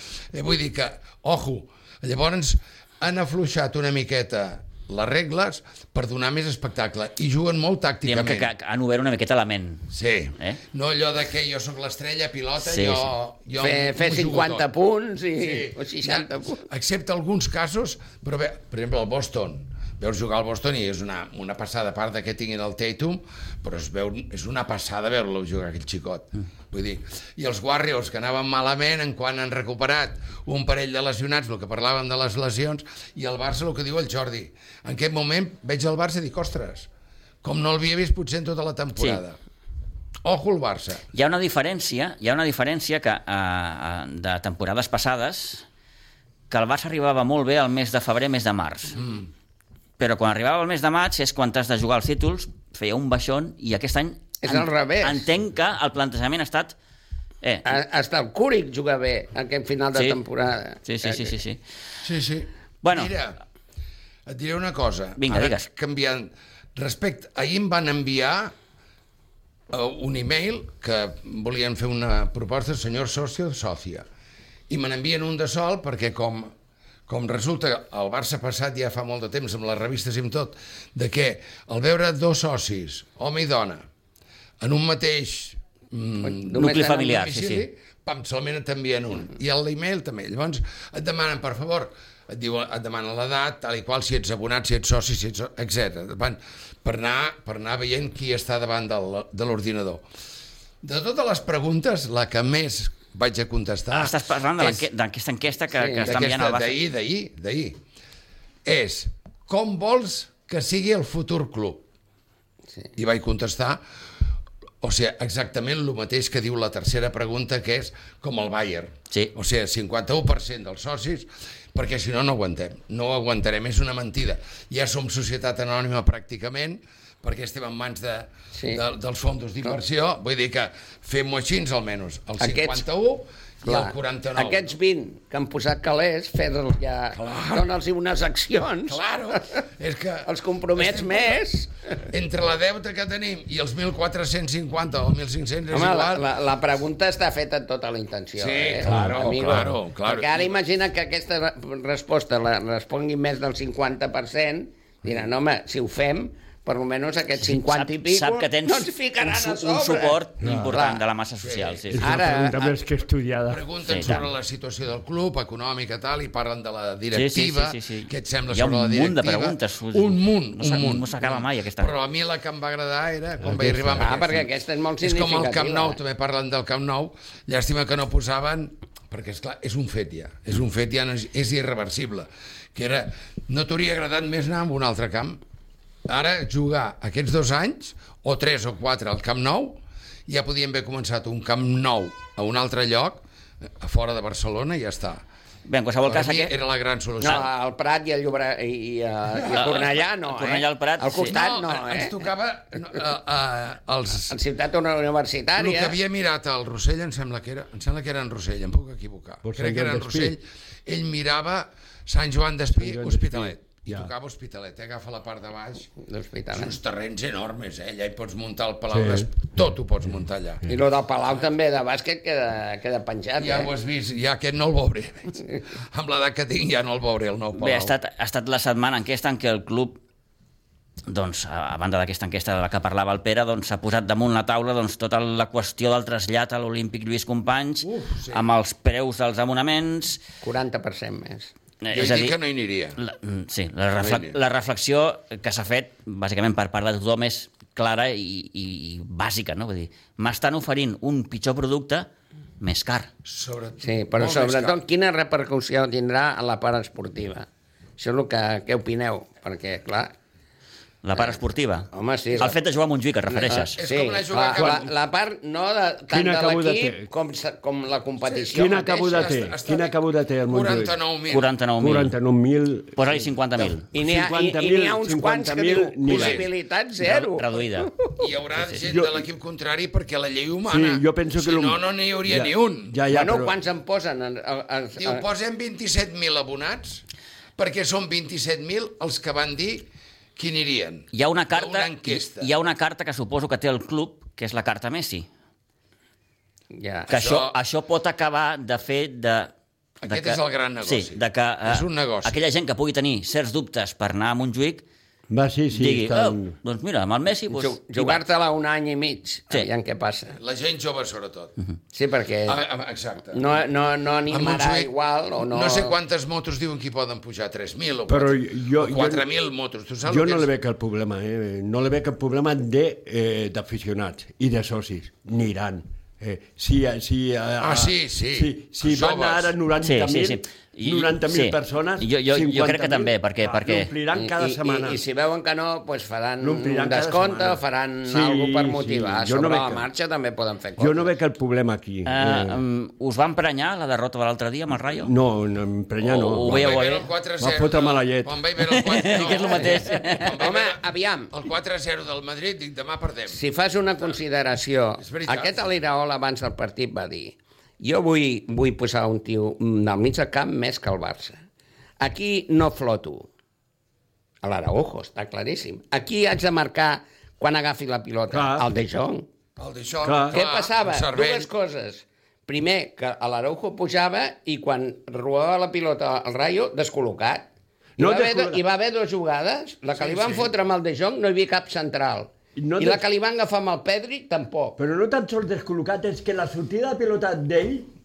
Eh, vull dir que, ojo, llavors han afluixat una miqueta les regles per donar més espectacle i juguen molt Diguem tàcticament. que, que, que han obert una miqueta la ment. Sí, eh? Eh? no allò de que jo sóc l'estrella, pilota, Sí, sí, jo... jo Fer, fer m'ho jugo 50 tot. punts i, Sí. o 60 punts. Excepte alguns casos, però bé, per exemple, el Boston. Veus jugar al Boston i és una, una passada, a part de que tinguin el Tatum, però es veu, és una passada veure-lo jugar aquell xicot. Vull dir, i els Warriors, que anaven malament en quan han recuperat un parell de lesionats, el que parlaven de les lesions, i el Barça, el que diu el Jordi. En aquest moment veig el Barça i dic, ostres, com no l'havia vist potser en tota la temporada. Ojo el Barça. Hi ha una diferència, hi ha una diferència que, eh, de temporades passades que el Barça arribava molt bé al mes de febrer, mes de març. Mm. Però quan arribava al mes de maig és quan t'has de jugar els títols, feia un baixón i aquest any És en- al revés. Ah, entenc que el plantejament ha estat eh, A- Hasta el Cúric juga bé aquest final de Sí. temporada. sí, sí, sí, sí, sí. Sí, sí. Bueno. Mira, et diré una cosa. Vinga, digues. Canviant. Respecte, ahir em van enviar eh, un e-mail que volien fer una proposta, senyor socio, sòcia. I me n'envien un de sol perquè com, com resulta que el Barça passat ja fa molt de temps amb les revistes i amb tot, de que al veure dos socis, home i dona, en un mateix mm, Només Nucli tenen familiar, sí, sí. pam, solament t'envien un. I a l'e-mail també. Llavors et demanen, per favor, et, diu, et demanen l'edat, tal i qual, si ets abonat, si ets soci, si ets... etc. Van, per, anar, per anar veient qui està davant del, de l'ordinador. De totes les preguntes, la que més vaig a contestar... Estàs parlant de és- l'enque- d'aquesta enquesta que, Sí, que està enviant d'aquesta el Barça. D'ahir, d'ahir, d'ahir. És, com vols que sigui el futur club? Sí. I vaig contestar, o sigui, exactament el mateix que diu la tercera pregunta, que és com el Bayern. Sí. O sigui, 51% dels socis perquè si no, no aguantem. No ho aguantarem, és una mentida. Ja som societat anònima pràcticament, perquè estem en mans de, Sí. sí. de, dels fondos d'inversió, vull dir que fem-ho així almenys, el Aquests- 51 i el Clar, 49. Aquests 20 que han posat calés, fer-los ja... Dóna'ls unes accions. Claro, és que... Els compromets estem- més. Entre la deuta que tenim i els 1.450 o 1.500 és Home, la, igual. la, la pregunta està feta amb tota la intenció. Sí, eh? claro, claro, claro. Perquè ara imagina que aquesta re- resposta la respongui més del 50%, diran, home, si ho fem, per almenys aquests 50 i pico sap que tens no ens un, ficaran su- a sobre. un suport Clar. important de la massa social. Sí, És sí. una Ara- pregunta més que estudiada. Pregunten Sí, sí, sobre tant. la situació del club, econòmica, tal, i parlen de la directiva. Sí, sí, sí, sí, sí. Què et sembla Hi ha sobre la un directiva? munt de preguntes, Susi. Un munt, No s'ha- un munt. no s'acaba mai, aquesta. Però a mi la que em va agradar era quan vaig arribar... amb Ah, perquè aquesta és molt eh? És com el significativa. Camp Nou, també parlen del Camp Nou. Llàstima que no posaven perquè és clar, és un fet ja, és un fet ja, no és, és irreversible, que era no t'hauria agradat més anar a un altre camp ara jugar aquests dos anys o tres o quatre al Camp Nou ja podíem haver començat un Camp Nou a un altre lloc a fora de Barcelona i ja està Bé, en qualsevol per cas, mi aquest... era la gran No, solució al Prat i al Llobre... I, i, a, i a Ah, Cornellà no, a Cornellà, eh? al Prat, Al sí. costat no, eh? ens tocava no, a, a, als, En ciutat una El que universitària... havia mirat al Rossell em sembla que era, em sembla que era en Rossell, em puc equivocar. Pot ser Crec que era en Joan Despí. Rossell. Ell mirava Sant Joan d'Espí, Sant Joan d'Espí, Hospitalet. I ja. tocava Hospitalet, eh? agafa la part de baix. Són L'hospital. eh? uns terrenys enormes, eh? Allà hi pots muntar el Palau Sí. sí. d'Espí. Tot ho pots muntar allà. I lo del Palau també de bàsquet queda, queda penjat, Ja ho eh? has vist, ja aquest no el veuré. Amb l'edat que tinc ja no el veuré, el nou Palau. Bé, ha estat, ha estat la setmana enquesta en què el club doncs, a a banda d'aquesta enquesta de la que parlava el Pere, doncs s'ha posat damunt la taula doncs, tota la qüestió del trasllat a l'Olímpic Lluís Companys, Uf, sí. amb els preus dels abonaments... 40% més. eh, Jo és és a dic dir, que no hi aniria. la, mm, sí, la, refle Vinga. la reflexió que s'ha fet, bàsicament per part de tothom, és clara i, i, i bàsica. No? Vull dir, m'estan oferint un pitjor producte més car. Sobretot, Sí, però molt més sobretot quina repercussió tindrà a la part esportiva? Això és el que, què opineu, perquè, clar... La part esportiva. Home, sí, la- El fet de jugar a Montjuïc, et refereixes. Ah, És com anar a eh, la, jugar a la, camp. la part no de, tant Quina de cabuda l'equip té? com, se- com la competició Quina mateixa. cabuda car. té? Està- està- Quina cabuda té el Montjuïc? 49.000. 49.000. 49.000... Posa-li 50.000. I n'hi ha, i, i 50.000, n'hi ha uns quants que 50.000 diu ni res. possibilitat zero. Reduïda. Hi haurà gent Jo- de l'equip contrari perquè la llei Sí, humana... jo penso que... si lo- no, no n'hi hauria ja, ni un. Ja, Ah. ja, bueno, però... quants en posen? En, en, en, Diu, posem 27.000 abonats perquè són 27.000 els que van dir qui anirien. Hi ha una Hi carta, ha una enquesta. hi ha una carta que suposo que té el club, que és la carta Messi. ja. Que això, Això- això pot acabar de fer de... de Aquest és el gran negoci. Sí, de que, eh, És un negoci. Aquella gent que pugui tenir certs dubtes per anar a Montjuïc, Va, sí, sí, sí, digui, estan... oh, doncs mira, amb el Messi... Doncs, Ju- Jugar-te-la un any i mig, sí. aviam què passa. La gent jove, sobretot. Mhm. Sí, perquè Ah, ah, Exacte. no, no, no animarà Montjuïc, igual o no... no sé quantes motos diuen que hi poden pujar, 3.000 o Però 4.000 jo- o 4.000 motos. Tu saps Jo el no que li és? veig el problema, eh? No li veig el problema de, eh, d'aficionats i de socis. Aniran. Eh, si, si, eh, Ah, sí, sí. Si, si Els van joves. ara 90.000 sí, sí, sí. I- 90 sí. sí. persones, Jo- jo- jo crec que 50.000, també, perquè- ah, perquè- L'ompliran cada I, setmana. I, I si veuen que no, doncs faran un L'ompliran cada descompte, setmana. faran Sí, sí, alguna per sí, motivar. Sí, jo no Sobre no veig la que- marxa també poden fer coses. Jo no veig el problema aquí. eh, Uh, us va emprenyar la derrota de l'altre dia amb el Rayo? no, no, em prenya no. Ho Quan veieu, vaig veure eh? el 4-0 Va fotre del- mala llet. Quan vaig veure el 4 no, Que és lo mateix. Quan vaig Home, veure aviam. El 4-0 del Madrid, dic, demà perdem. Si fas una consideració... És veritat. Aquest Aliraol abans del partit va dir jo vull, vull posar un tio del mig del camp més que el Barça. Aquí no floto. A l'Araujo, està claríssim. Aquí haig de marcar quan agafi la pilota, Clar. el De Jong. El d'això, Clar. Què passava? el cervell. Dues coses. Primer, que a l'Araujo pujava i quan robava la pilota al Rayo, descol·locat. Hi, No, va haver, do- descol·locat. hi va haver dues jugades. La que Sí, sí, li van sí. sí. fotre amb el De Jong no hi havia cap central. I No no I la des- que li van agafar amb el Pedri, tampoc. Però no tan sols descol·locat, és que la sortida de pilota d'ell,